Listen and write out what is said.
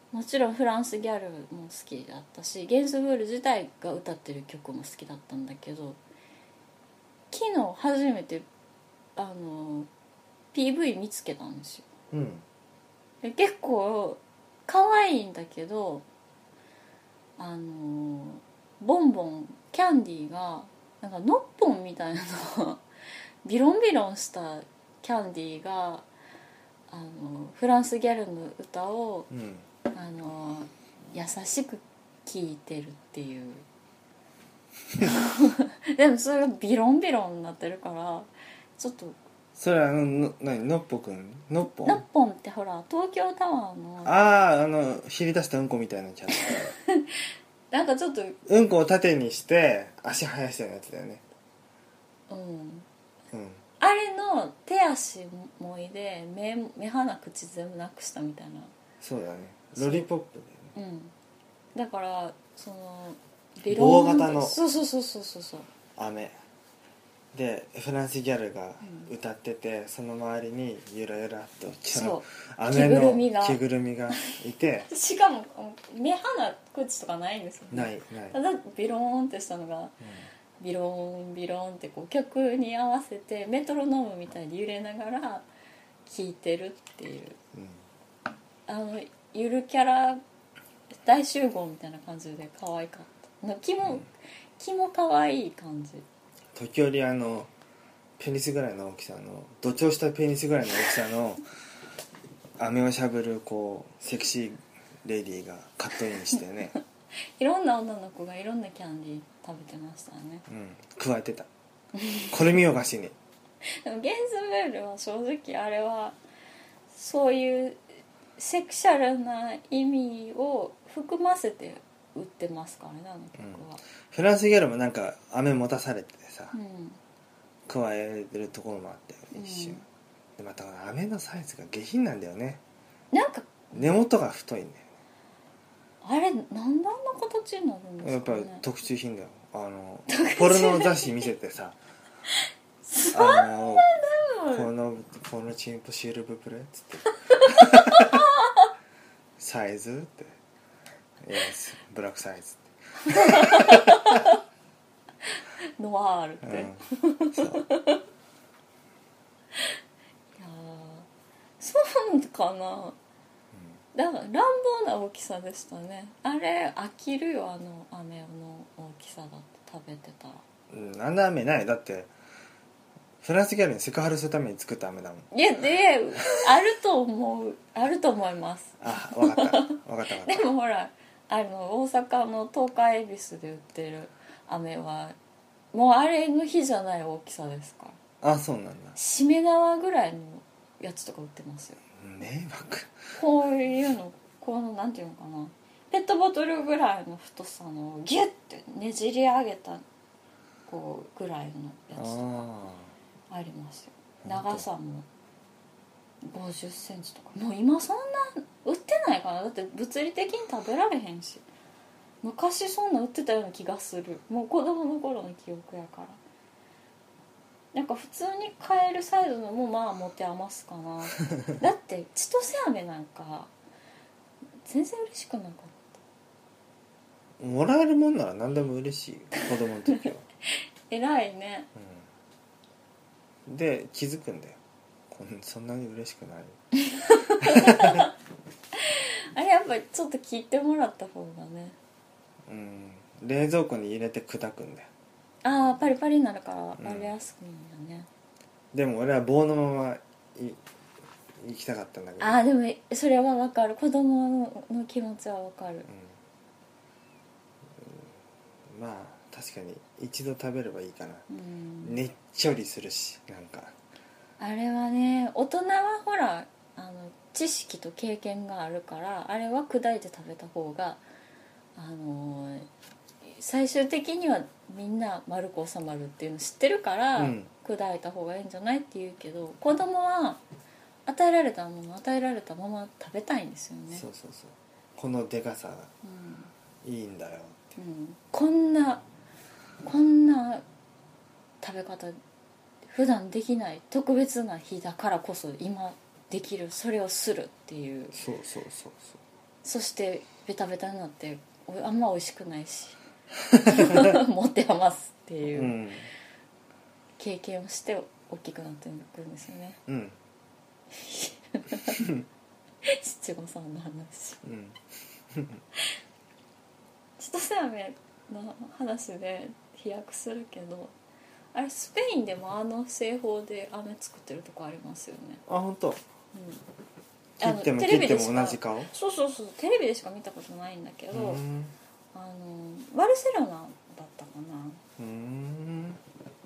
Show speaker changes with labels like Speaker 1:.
Speaker 1: もちろんフランスギャルも好きだったしゲンズブール自体が歌ってる曲も好きだったんだけど昨日初めてあの PV 見つけたんですよ
Speaker 2: うんうん
Speaker 1: で結構可愛いんだけどあのボンボンキャンディーがなんかノッポンみたいなのビロンビロンしたキャンディーがあのフランスギャルの歌を
Speaker 2: うん
Speaker 1: あの優しく聞いてるっていう でもそれがビロンビロンになってるからちょっと
Speaker 2: それはあのの何のっぽくんのっぽん
Speaker 1: ナッポンってほら東京タワーの
Speaker 2: あああのひり出したうんこみたいなキャラ
Speaker 1: なんかちょっと
Speaker 2: うんこを縦にして足生やしたようなやつだよね
Speaker 1: うん
Speaker 2: うん
Speaker 1: あれの手足もいで目目鼻口全部なくしたみたいな
Speaker 2: そうだね
Speaker 1: そう
Speaker 2: ロリポップだよね
Speaker 1: うんだからそのビ
Speaker 2: 棒型の
Speaker 1: そうそうそうそうそうそう
Speaker 2: 雨でフランスギャルが歌ってて、その周りにゆらゆらっと
Speaker 1: そ
Speaker 2: 雨
Speaker 1: 着ぐ
Speaker 2: の
Speaker 1: るみが
Speaker 2: 着ぐるみがいて
Speaker 1: うしかも目鼻口とかないんですよね
Speaker 2: ないない、
Speaker 1: ただビローンってしたのが
Speaker 2: う
Speaker 1: ビローンビローンってこう曲に合わせてメトロノームみたいに揺れながら聴いてるっていう
Speaker 2: う
Speaker 1: ん
Speaker 2: ん
Speaker 1: あのゆるキャラ大集合みたいな感じで可愛かったの気も、
Speaker 2: うん
Speaker 1: 気も可愛い感じ
Speaker 2: 時折あのペニスぐらいの大きさの土調したペニスぐらいの大きさの飴をしゃぶるこうセクシーレディーがカットインして ね、
Speaker 1: いろんな女の子がいろんなキャンディー食べてましたね
Speaker 2: うん、加えてたこれ見よがしに
Speaker 1: でもゲンズブールは正直あれはそういうセクシャルな意味を含ませて売ってますからねあの曲は。
Speaker 2: フランスギャルもなんか飴持たされてさ、
Speaker 1: うん
Speaker 2: 加えてるところもあったよ一瞬、
Speaker 1: うん
Speaker 2: でまたこの飴のサイズが下品なんだよね
Speaker 1: なんか
Speaker 2: 根元が太いんだよ
Speaker 1: あれなんであんな形になるん
Speaker 2: ね
Speaker 1: で
Speaker 2: やっ
Speaker 1: すか
Speaker 2: ぱ
Speaker 1: ね
Speaker 2: り特注品だよあのポルノ雑誌見せて さあのこのこのチンポシルブプレっつって サイズって「イエスブラックサイズ」
Speaker 1: ノワールって、
Speaker 2: っ
Speaker 1: い
Speaker 2: て
Speaker 1: や、
Speaker 2: うん、そう
Speaker 1: ーそうかな、だから乱暴な大きさでしたねあれ飽きるよあの飴の大きさだと食べてたら
Speaker 2: うん、あんな飴ないだってフランスギャルにセクハラするために作った飴だもん
Speaker 1: いやであると思うあると思います
Speaker 2: あわかったわかったわかった
Speaker 1: でもほらあの大阪の東海恵比寿で売ってる飴はもうあれの日じゃない大きさですから
Speaker 2: あそうなんだ
Speaker 1: しめ縄ぐらいのやつとか売ってますよ
Speaker 2: 迷惑
Speaker 1: こういうのこのなんていうのかなペットボトルぐらいの太さのギュッてねじり上げたこうぐらいのやつと
Speaker 2: あ
Speaker 1: かありますよ
Speaker 2: あ
Speaker 1: 長さも5 0ンチとかもう今そんな売ってないかなだって物理的に食べられへんし昔そんな売ってたような気がするもう子供の頃の記憶やからなんか普通に買えるサイズのもまあ持て余すかなだって千歳飴なんか全然嬉しくなかった
Speaker 2: もらえるもんなら何でも嬉しいよ子供の時は、
Speaker 1: 偉いね
Speaker 2: うん、で気づくんだよこんそんなに嬉しくない
Speaker 1: あれやっぱちょっと聞いてもらった方がね
Speaker 2: うん冷蔵庫に入れて砕くんだよ
Speaker 1: ああパリパリになるから食べやすくいいんだね、
Speaker 2: でも俺は棒のままい行きたかったんだけど
Speaker 1: ああでもそれはわかる子供の気持ちはわかる
Speaker 2: うんうんまあ確かに一度食べればいいかな
Speaker 1: うん
Speaker 2: ねっちょりするしなんか
Speaker 1: あれはね大人はほらあの知識と経験があるからあれは砕いて食べた方があのー最終的にはみんな丸く収まるっていうの知ってるから、
Speaker 2: うん
Speaker 1: 砕いた方がいいんじゃないって言うけど子供は与えられたもの与えられたまま食べたいんですよね
Speaker 2: そうそうそうこのでかさ
Speaker 1: うん
Speaker 2: いいんだよって
Speaker 1: うんこんなこんな食べ方普段できない特別な日だからこそ今できるそれをするっていう
Speaker 2: そうそうそうそう
Speaker 1: そしてベタベタになっておあんま美味しくないし 持て余すって
Speaker 2: う
Speaker 1: いうん経験をして大きくなってくるんですよね
Speaker 2: うん
Speaker 1: 七五三の話
Speaker 2: うん
Speaker 1: 千歳飴の話で飛躍するけどあれスペインでもあの製法で飴作ってるとこありますよね
Speaker 2: あ本当
Speaker 1: うん
Speaker 2: 切
Speaker 1: あ
Speaker 2: っ
Speaker 1: の
Speaker 2: ても
Speaker 1: テ
Speaker 2: 切
Speaker 1: レ
Speaker 2: っ
Speaker 1: ビ
Speaker 2: て
Speaker 1: でしか
Speaker 2: も同じ顔
Speaker 1: そうそうそうテレビでしか見たことないんだけど、
Speaker 2: うん
Speaker 1: あのバルセロナだったか
Speaker 2: うん
Speaker 1: な